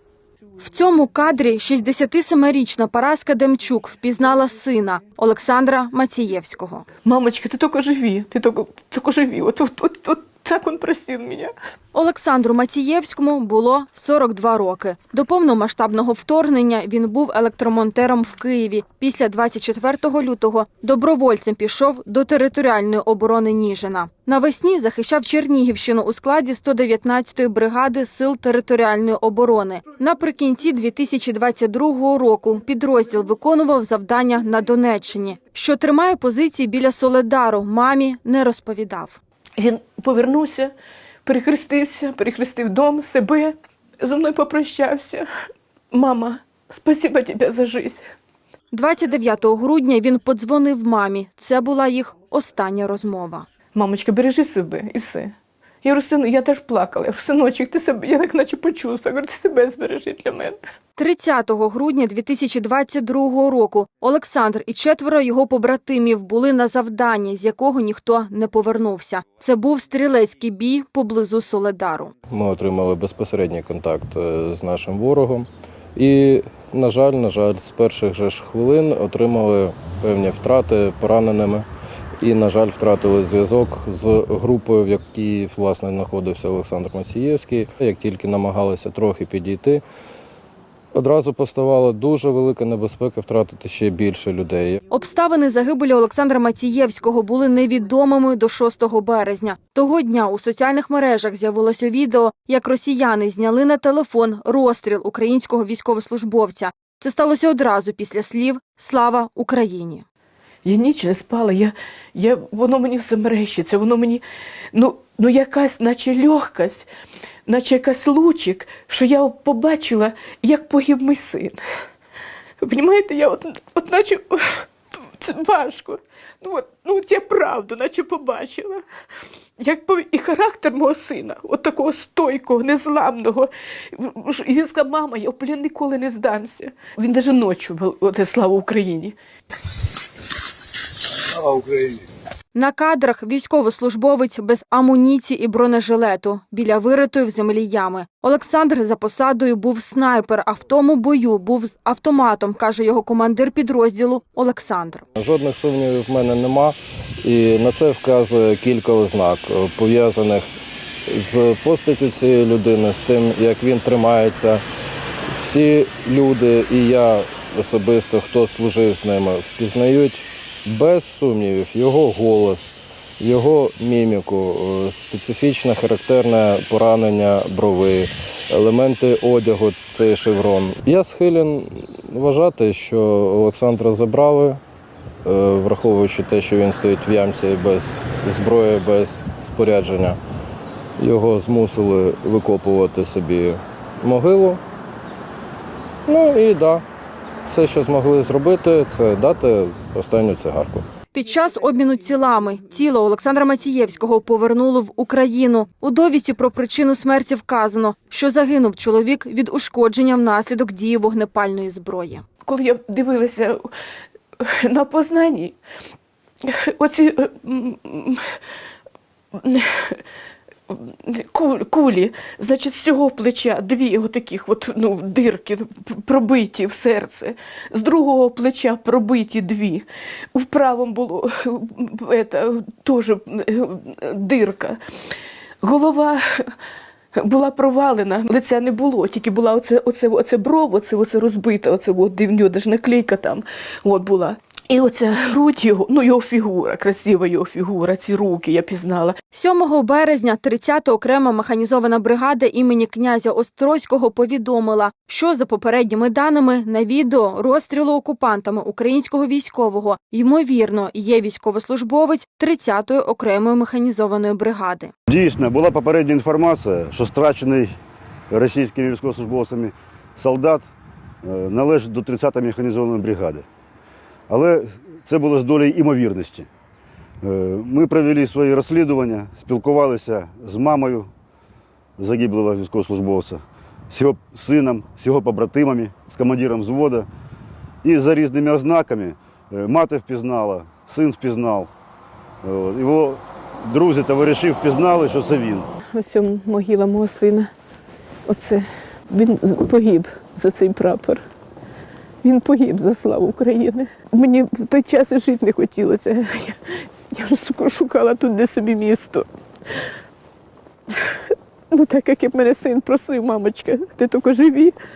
В цьому кадрі 67-річна Параска Демчук впізнала сина Олександра Мацієвського. Мамочка, ти тільки живі, ти тільки, тільки живі. От, от, от, от так він просив мене. Олександру Мацієвському було 42 роки. До повномасштабного вторгнення він був електромонтером в Києві. Після 24 лютого добровольцем пішов до територіальної оборони Ніжина. Навесні захищав Чернігівщину у складі 119-ї бригади сил територіальної оборони. Наприкінці 2022 року підрозділ виконував завдання на Донеччині. Що тримає позиції біля Соледару, мамі не розповідав. Він повернувся, перехрестився, перехрестив дом, себе, за мною попрощався. Мама, спасибо тебе за життя. 29 грудня він подзвонив мамі. Це була їх остання розмова. Мамочка, бережи себе і все. Я говорю, сину, я теж плакала. Я говорю, синочок, ти себе, я так наче почувствувала. Я говорю, ти себе збережи для мене. 30 грудня 2022 року Олександр і четверо його побратимів були на завданні, з якого ніхто не повернувся. Це був стрілецький бій поблизу Соледару. Ми отримали безпосередній контакт е, з нашим ворогом. І, на жаль, на жаль, з перших же ж хвилин отримали певні втрати пораненими. І, на жаль, втратили зв'язок з групою, в якій власне знаходився Олександр Мацієвський. Як тільки намагалися трохи підійти, одразу поставала дуже велика небезпека втратити ще більше людей. Обставини загибелі Олександра Мацієвського були невідомими до 6 березня. Того дня у соціальних мережах з'явилося відео, як росіяни зняли на телефон розстріл українського військовослужбовця. Це сталося одразу після слів Слава Україні. Я ніч не спала, я, я, воно мені все мерещиться, воно мені, ну, ну якась, наче легкость, наче якась лучик, що я побачила, як погиб мій син. Ви розумієте, я от, от наче це важко. Ну, от, ну, от я правду, наче побачила. Як і характер мого сина, от такого стойкого, незламного. Він сказав, мама, я в плен ніколи не здамся. Він навіть ночі, оце слава Україні. Слава Україні! На кадрах військовослужбовець без амуніції і бронежилету біля виритої в землі ями. Олександр за посадою був снайпер, а в тому бою був з автоматом, каже його командир підрозділу Олександр. Жодних сумнівів в мене нема, і на це вказує кілька ознак, пов'язаних з постаттю цієї людини, з тим, як він тримається. Всі люди, і я особисто, хто служив з ними, впізнають без сумнівів його голос, його міміку, е, специфічне характерне поранення брови, елементи одягу, цей шеврон. Я схилен вважати, що Олександра забрали, е, враховуючи те, що він стоїть в ямці без зброї, без спорядження. Його змусили викопувати собі могилу. Ну і так, да, все, що змогли зробити, це дати останню цигарку. Під час обміну тілами тіло Олександра Мацієвського повернули в Україну. У довідці про причину смерті вказано, що загинув чоловік від ушкодження внаслідок дії вогнепальної зброї. коли я дивилася на познанні, оці кулі, значить, з цього плеча дві отаких от, ну, дирки пробиті в серце, з другого плеча пробиті дві. В правому було это, теж е, дирка. Голова була провалена, лиця не було, тільки була оце, оце, оце бров, оце, оце розбита, оце от, в нього ж наклейка там от була. І оця грудь його, ну його фігура, красива його фігура, ці руки я пізнала. 7 березня 30-та окрема механізована бригада імені князя Острозького повідомила, що за попередніми даними на відео розстрілу окупантами українського військового ймовірно є військовослужбовець 30-ї окремої механізованої бригади. Дійсно, була попередня інформація, що страчений російськими військовослужбовцями солдат е, належить до 30-ї механізованої бригади. Але це було з долею імовірності. Е, Ми провели свої розслідування, спілкувалися з мамою загиблого військовослужбовця, з його сином, з його побратимами, з командиром взводу. І за різними ознаками е, мати впізнала, син впізнав. Його друзі, товариші впізнали, що це він. ось могила мого сина. Оце він погиб за цей прапор. Він погиб за славу України. Мені в той час і жити не хотілося. Я, я вже шукала тут де собі місто. Ну, так як мене син просив, мамочка, ти тільки живі.